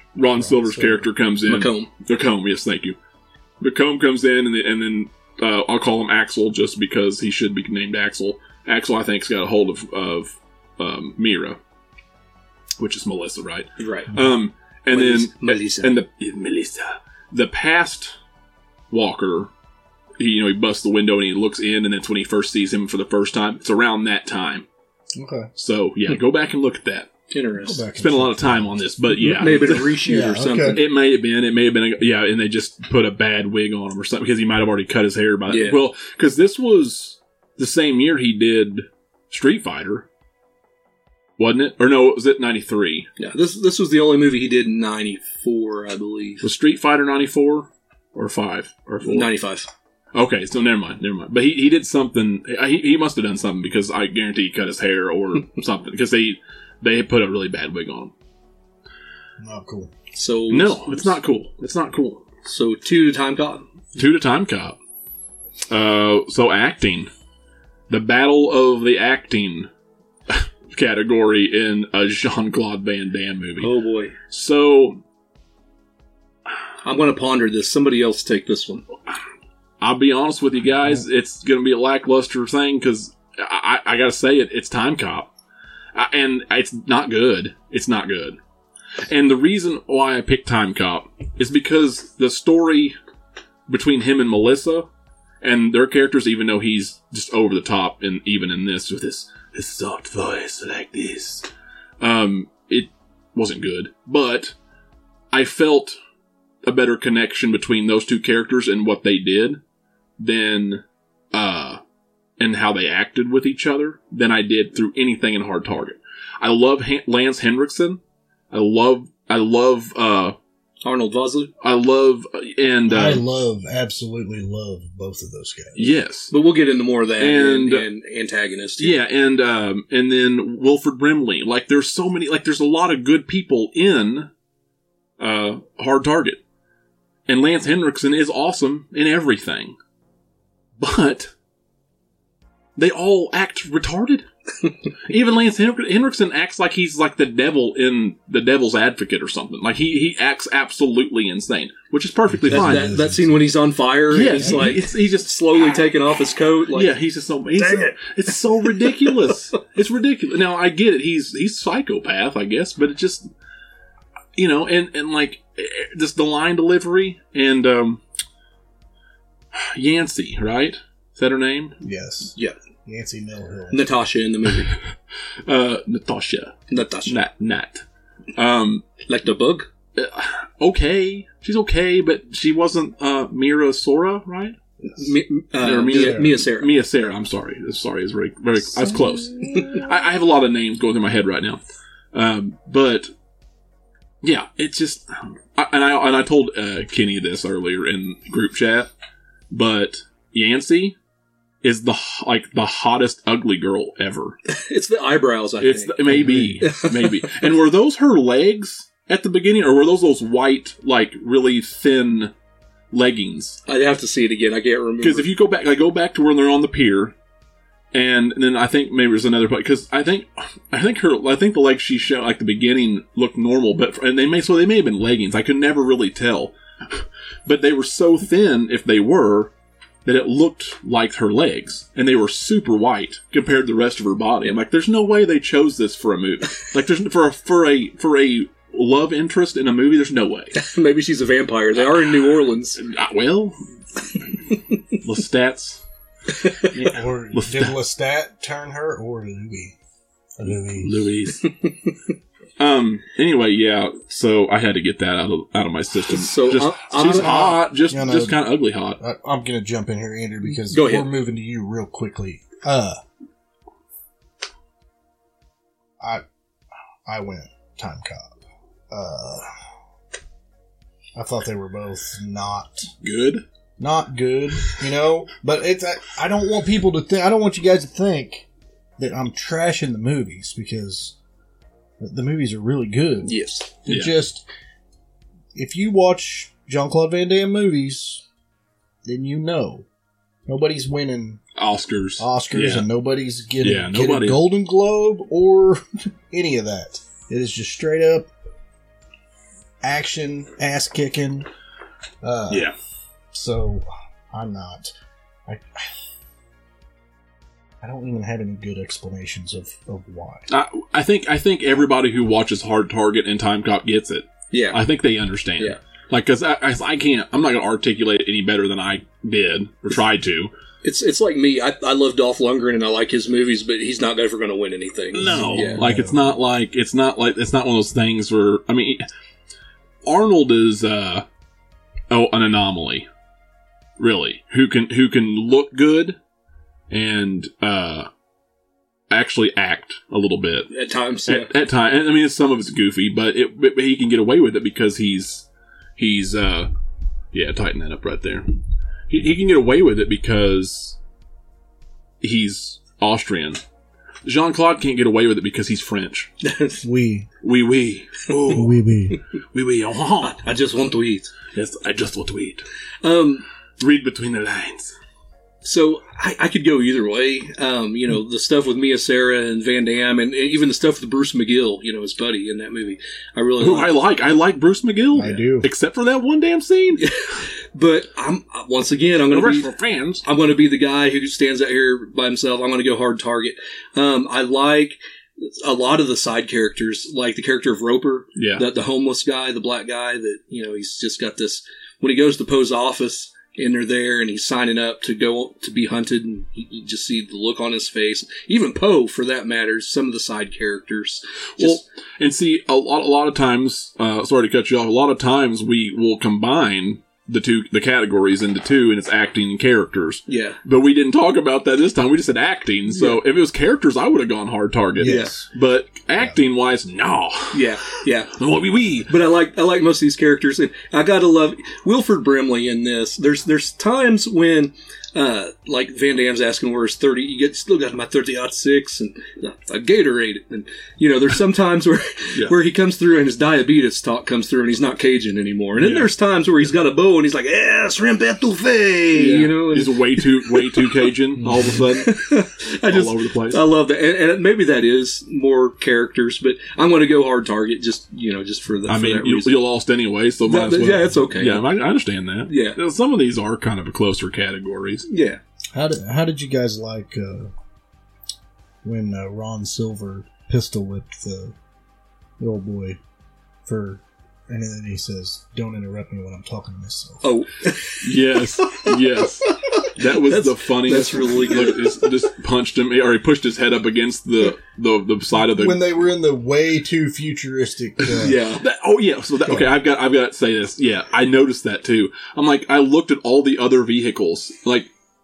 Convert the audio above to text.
Ron, Silver's Silver. character comes in. Macomb. McComb. Macomb, yes, thank you. Macomb comes in, and, the, and then uh, I'll call him Axel just because he should be named Axel. Axel, I think, has got a hold of, of um, Mira, which is Melissa, right? Right. Um, and Melis- then Melissa. and the yeah, Melissa, the past Walker, he, you know, he busts the window and he looks in, and that's when he first sees him for the first time. It's around that time. Okay, So yeah, go back and look at that. go Interesting. back. Spent a and lot of time on this, but yeah, Maybe a reshoot Yeah, or something. okay. it may have been. It may have been. A, yeah, and they just put a bad wig on him or something because he might have already cut his hair by. Yeah. Well, because this was the same year he did Street Fighter, wasn't it? Or no, was it ninety three? Yeah, this this was the only movie he did in '94, I believe. Was Street Fighter ninety four or five or four? '95. Okay, so never mind, never mind. But he, he did something. He, he must have done something because I guarantee he cut his hair or something because they they put a really bad wig on him. check. Not Oh, cool. So No, it's not cool. It's not cool. So two to time cop. Two to time cop. Uh, so acting, the battle of the acting category in a Jean Claude Van Damme movie. Oh boy, So I'm going to ponder this. Somebody else take this one. I'll be honest with you guys, it's going to be a lackluster thing because I, I gotta say it. It's Time Cop, I, and it's not good. It's not good. And the reason why I picked Time Cop is because the story between him and Melissa and their characters, even though he's just over the top, and even in this with his his soft voice like this, um, it wasn't good. But I felt a better connection between those two characters and what they did than uh and how they acted with each other than I did through anything in Hard Target. I love Han- Lance Henriksen. I love I love uh Arnold Vosloo. I love and uh, I love, absolutely love both of those guys. yes. But we'll get into more of that And- uh, and, and antagonist. Yeah, and um and then Wilfred Brimley. Like there's so many like there's a lot of good people in uh Hard Target. And Lance Henriksen is awesome in everything. But they all act retarded. Even Lance Henrik- Henriksen acts like he's like the devil in the devil's advocate or something. Like he he acts absolutely insane, which is perfectly That, fine. that, that scene when he's on fire, and yeah, he's he- like it's- he just slowly taking off his coat. Like, yeah, he's just so. He's Dang so- it. It's so ridiculous. it's ridiculous. Now I get it. He's he's psychopath, I guess, but it just you know, and and like eh, just the line delivery and um Yancey, right? Is that her name? Yes. Yeah. Nancy Millhill. Natasha in the movie. Uh Natasha. Natasha, Nat Nat. Um eh, like the bug. okay. She's okay, but she wasn't uh Mira Sora, right? Mi- uh, Or Mia, Mia Sarah. Mia Sarah. I'm sorry. Sorry, it's very, very. I was close. I, I have a lot of names going through my head right now, um, but yeah, it's just. I, and I and I told uh, Kenny this earlier in group chat, but Yancy is the h- like the hottest ugly girl ever. It's the eyebrows. I It's think. the, maybe maybe. And were those her legs at the beginning, or were those those white like really thin leggings? I'd have to see it again. I can't remember. Because if you go back, I go back to when they're on the pier, and then I think maybe there's another part. Because I think, I think her, I think the legs she showed like the beginning looked normal, but and they may so they may have been leggings. I could never really tell, but they were so thin if they were that it looked like her legs, and they were super white compared to the rest of her body. I'm like, there's no way they chose this for a movie. Like there's for a for a for a love interest in a movie. There's no way. maybe she's a vampire. They are in New Orleans. Uh, well, Lestat's. Or did Lestat turn her or Louis? Louis. Louise. um. Anyway, yeah. So I had to get that out of out of my system. So, just, uh, I'm she's gonna- hot, just Yeah, no. just kind of ugly hot. I, I'm going to jump in here, Andrew, because Go we're ahead. moving to you real quickly. Uh, I I went Time Cop. Uh, I thought they were both not Good. not good, you know. But it's I, I don't want people to think. I don't want you guys to think that I'm trashing the movies because the, the movies are really good. Yes. They're Yeah. just if you watch Jean Claude Van Damme movies, then you know nobody's winning Oscars. Oscars Yeah. and nobody's getting, Yeah, getting nobody- Golden Globe or any of that. It is just straight up action, ass kicking. Uh, yeah. so I'm not. I I don't even have any good explanations of, of why. I, I think I think everybody who watches Hard Target and Time Cop gets it. Yeah. I think they understand. Yeah. Like, cause I, I, I can't. I'm not gonna articulate it any better than I did or tried to. It's it's like me. I, I love Dolph Lundgren and I like his movies, but he's not ever going to win anything. No, Yeah. like it's not like it's not like it's not one of those things where I mean, Arnold is uh oh an anomaly, really. Who can who can look good and uh actually act a little bit At times, yeah. at, at time. I mean, some of it's goofy, but it but he can get away with it because he's he's uh yeah tighten that up right there. He, he can get away with it because he's Austrian. Jean Claude can't get away with it because he's French. We Wee wee Oh. we be wee wee. Oh, huh. I just want to eat. yes, I just want to eat. Um, Read between the lines. so I, I could go either way. Um, you know, the stuff with Mia Sarah and Van Damme, and even the stuff with Bruce McGill, you know, his buddy in that movie. I really Who I like. like, I like Bruce McGill. I do. except for that one damn scene. But I'm once again, I'm going to be Wrestler fans. I'm going to be the guy who stands out here by himself. I'm going to go hard target. Um, I like a lot of the side characters, like the character of Roper, Yeah. the, the homeless guy, the black guy that, you know, he's just got this. When he goes to Poe's office and they're there and he's signing up to go to be hunted, and you, you just see the look on his face. Even Poe, for that matter, some of the side characters. Just, well, and see a lot, a lot of times. Uh, sorry to cut you off. A lot of times we will combine the two the categories into two, and it's acting and characters. yeah. But we didn't talk about that this time. We just said acting. So if it was characters, I would have gone hard target. Yes. But acting wise, no. Yeah. Yeah. Wee wee. But I like I like most of these characters, and I gotta love Wilford Brimley in this. There's there's times when, uh, like Van Damme's asking where his thirty. You get still got my thirty odd six and uh, a Gatorade, and you know there's some times where Yeah. where he comes through and his diabetes talk comes through and he's not Cajun anymore. And then there's times where he's got a bow and he's like, "Yeah, shrimp etouffee," you know. and- he's way too way too Cajun all of a sudden. I just over the place. I love that, and, and maybe that is more characters, but I'm going to go hard target just you know just for the. I for mean, that you, reason. you lost anyway, so might That- as well. yeah, it's okay. Yeah, I, I understand that. Yeah. Now, some of these are kind of closer categories. yeah. How did how did you guys like uh, when uh, Ron Silver pistol whipped the, the old boy for and then he says, "Don't interrupt me when I'm talking to myself." Oh, Yes, yes. That was That's- the funniest. that's really good. Look, it's- just punched him, or he pushed his head up against the the, the side of the. when they were in the way too futuristic, uh, yeah. That- oh yeah, so that, okay, I've got I've got to say this. Yeah, I noticed that too. I'm like, I looked at all the other vehicles. Like,